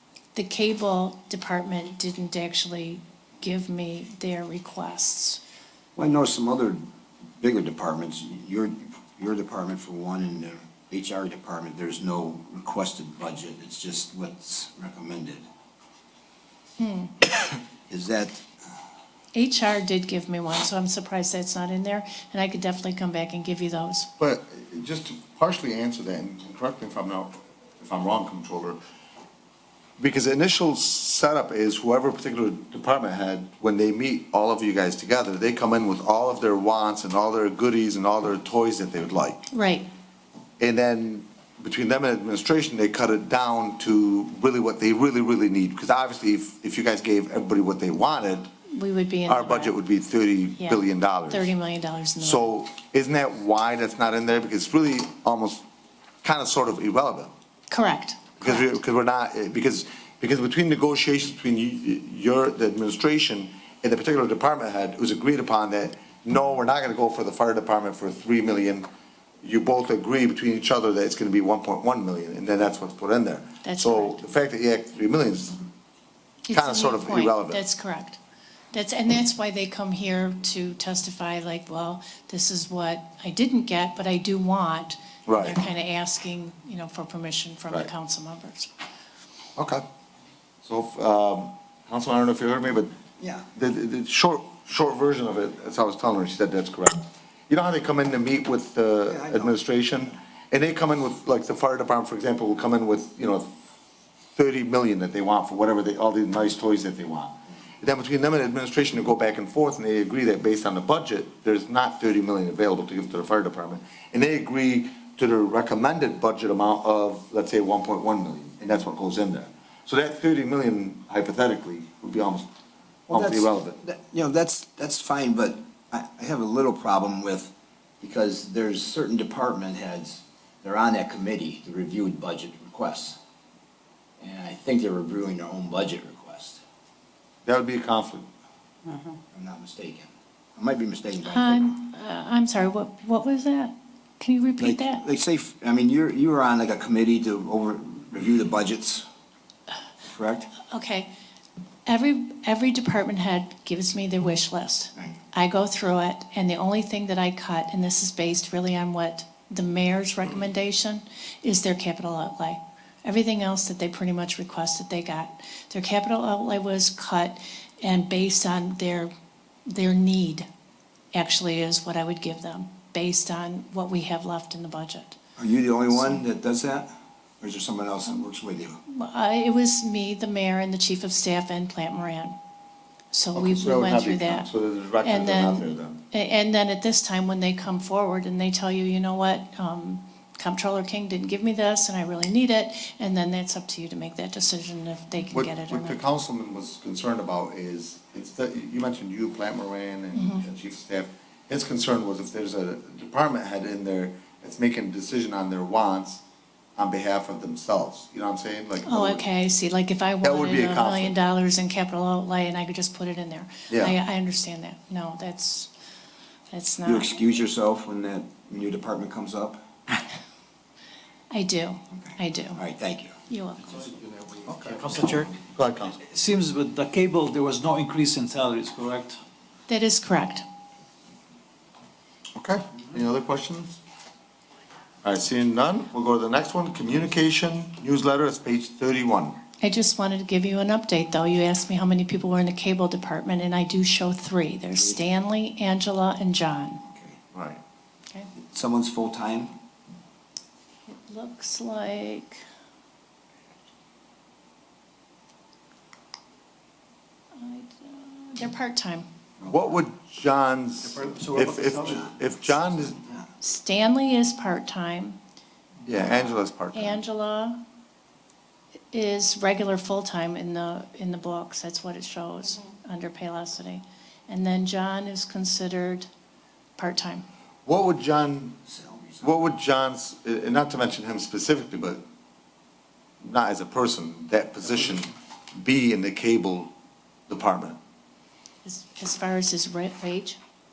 the cable department didn't actually give me their requests. Well, I know some other bigger departments, your, your department for one and the HR department, there's no requested budget, it's just what's recommended. Hmm. Is that, HR did give me one, so I'm surprised that's not in there, and I could definitely come back and give you those. But just to partially answer that, and correct me if I'm not, if I'm wrong, Controller, because the initial setup is whoever particular department head, when they meet all of you guys together, they come in with all of their wants and all their goodies and all their toys that they would like. Right, And then between them and administration, they cut it down to really what they really, really need. Because obviously, if, if you guys gave everybody what they wanted, we would be in. the our red. budget would be thirty Yeah, billion dollars. Thirty million dollars in the. red. So isn't that why that's not in there? Because it's really almost kind of sort of irrelevant. Correct. Because we, correct. because we're not, eh, because, because between negotiations between you, your, the administration and the particular department head, it was agreed upon that, no, we're not gonna go for the fire department for three million. You both agree between each other that it's gonna be one point one million, and then that's what's put in there. That's So correct. the fact that you act three million is It's kinda a sort moot of point. irrelevant. That's correct. That's, and that's why they come here to testify like, well, this is what I didn't get, but I do want. And Right. They're kind of asking, you know, for permission from the Right. council members. Okay. So, um, Councilman, I don't know if you heard me, but. Yeah. The, the, the short, short version of it, as I was telling her, she said that's correct. You know how they come in to meet with the Yeah, I know. administration? And they come in with, like, the fire department, for example, will come in with, you know, thirty million that they want for whatever they, all the nice toys that they want. Then between them and administration, they go back and forth, and they agree that based on the budget, there's not thirty million available to give to the fire department. And they agree to the recommended budget amount of, let's say, one point one million, and that's what goes in there. So that thirty million hypothetically would be almost, well, almost that's, irrelevant. that- you know, that's, that's fine, but I, I have a little problem with, because there's certain department heads, they're on that committee to review budget requests. And I think they're reviewing their own budget request, That would be a conflict. if I'm not mistaken. I might be mistaken, but I think. I'm, uh, I'm sorry, what, what was that? Can you repeat Like, that? like say, f- I mean, you're, you were on like a committee to over, review the budgets, correct? Okay, every, every department head gives me their wish list. Right. I go through it, and the only thing that I cut, and this is based really on what the mayor's recommendation, is their capital outlay. Everything else that they pretty much requested, they got. Their capital outlay was cut and based on their, their need, actually is what I would give them, based on what we have left in the budget. Are you the only one that does that? Or is there someone else that works with you? I- Uh, It was me, the mayor, and the chief of staff, and Plant Moran. So we Okay, so that we would went not be through count- that. So the directors And are then- not there then. A- And then at this time, when they come forward and they tell you, you know what, um, Comptroller King didn't give me this, and I really need it, and then that's up to you to make that decision if they can What, get it or what the not. councilman was concerned about is, instead, you mentioned you, Plant Moran, and Mm-hmm. and Chief of Staff. His concern was if there's a department head in there that's making a decision on their wants on behalf of themselves, you know what I'm saying? Like, Oh, okay, I see, like if I That would wanted be a a million conflict. dollars in capital outlay and I could just put it in there. Yeah. I, I understand that. No, that's, that's You not, excuse yourself when that, when your department comes up? I do, I do. All right, thank you. You're welcome. Council Chair, Go ahead, Councilman. it seems with the cable, there was no increase in salaries, correct? That is correct. Okay, any other questions? All right, seeing none, we'll go to the next one, communication newsletter, it's page thirty-one. I just wanted to give you an update, though. You asked me how many people were in the cable department, and I do show three. There's Stanley, Angela, and John. Okay. Right. Okay. Someone's full-time? It looks like. I don't- They're part-time. What would John's, So what about if, the if, salary? if John is, Stanley is part-time. yeah, Angela's part-time. Angela is regular full-time in the, in the books, that's what it shows, under Paylocity. And then John is considered part-time. What would John, Salaries. what would John's, and not to mention him specifically, but not as a person, that position be in the cable department? As, as far as his ra- wage,